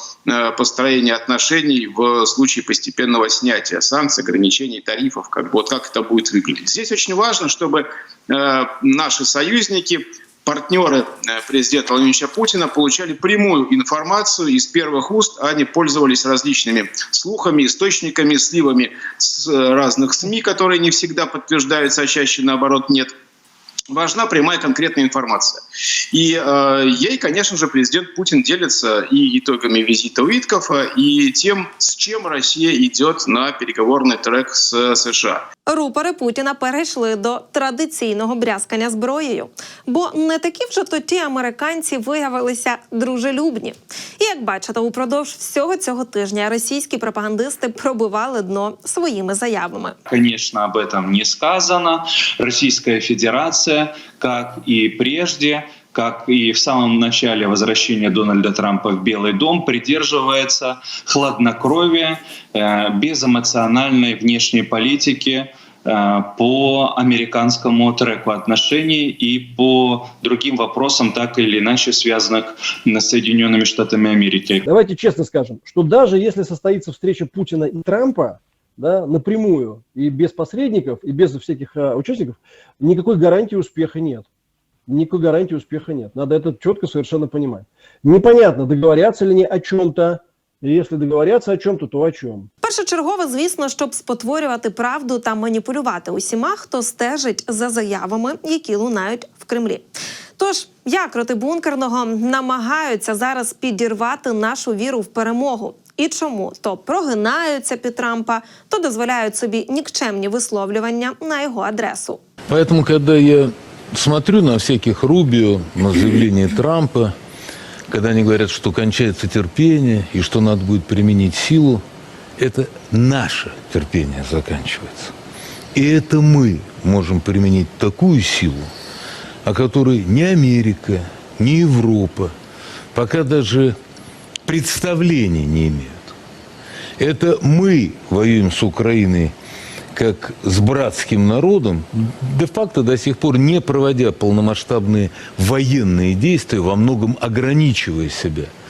э, построения отношений в случае постепенного снятия санкций, ограничений, тарифов, как, вот как это будет выглядеть. Здесь очень важно, чтобы э, наши союзники, партнеры э, президента Владимира Путина получали прямую информацию из первых уст, а не пользовались различными слухами, источниками, сливами с разных СМИ, которые не всегда подтверждаются, а чаще наоборот нет важна прямая конкретная информация. И э, ей, конечно же, президент Путин делится и итогами визита Уиткофа, э, и тем, с чем Россия идет на переговорный трек с э, США. Рупори Путіна перейшли до традиційного брязкання зброєю, бо не такі вже тоді американці виявилися дружелюбні. І як бачите, упродовж всього цього тижня російські пропагандисти пробивали дно своїми заявами. Звісно, об этом не сказано. Російська Федерація Федерация, как и прежде, как и в самом начале возвращения Дональда Трампа в Белый дом, придерживается хладнокровия, э, безэмоциональной внешней политики э, по американскому треку отношений и по другим вопросам, так или иначе связанных с Соединенными Штатами Америки. Давайте честно скажем, что даже если состоится встреча Путина и Трампа, да, напрямую и без посредников, и без всяких а, участников, никакой гарантии успеха нет. Никакой гарантии успеха нет. Надо это четко совершенно понимать. Непонятно, договорятся ли они о чем-то, Якщо договоряться о чому, то то о чому. Першочергово, звісно, щоб спотворювати правду та маніпулювати усіма, хто стежить за заявами, які лунають в Кремлі. Тож як роти бункерного намагаються зараз підірвати нашу віру в перемогу. І чому то прогинаються під Трампа, то дозволяють собі нікчемні висловлювання на його адресу. Поэтому, когда я смотрю на всяких Рубио, на заявления Трампа, когда они говорят, что кончается терпение и что надо будет применить силу, это наше терпение заканчивается. И это мы можем применить такую силу, о которой ни Америка, ни Европа, пока даже представления не имеют. Это мы воюем с Украиной как с братским народом, де-факто до сих пор не проводя полномасштабные военные действия, во многом ограничивая себя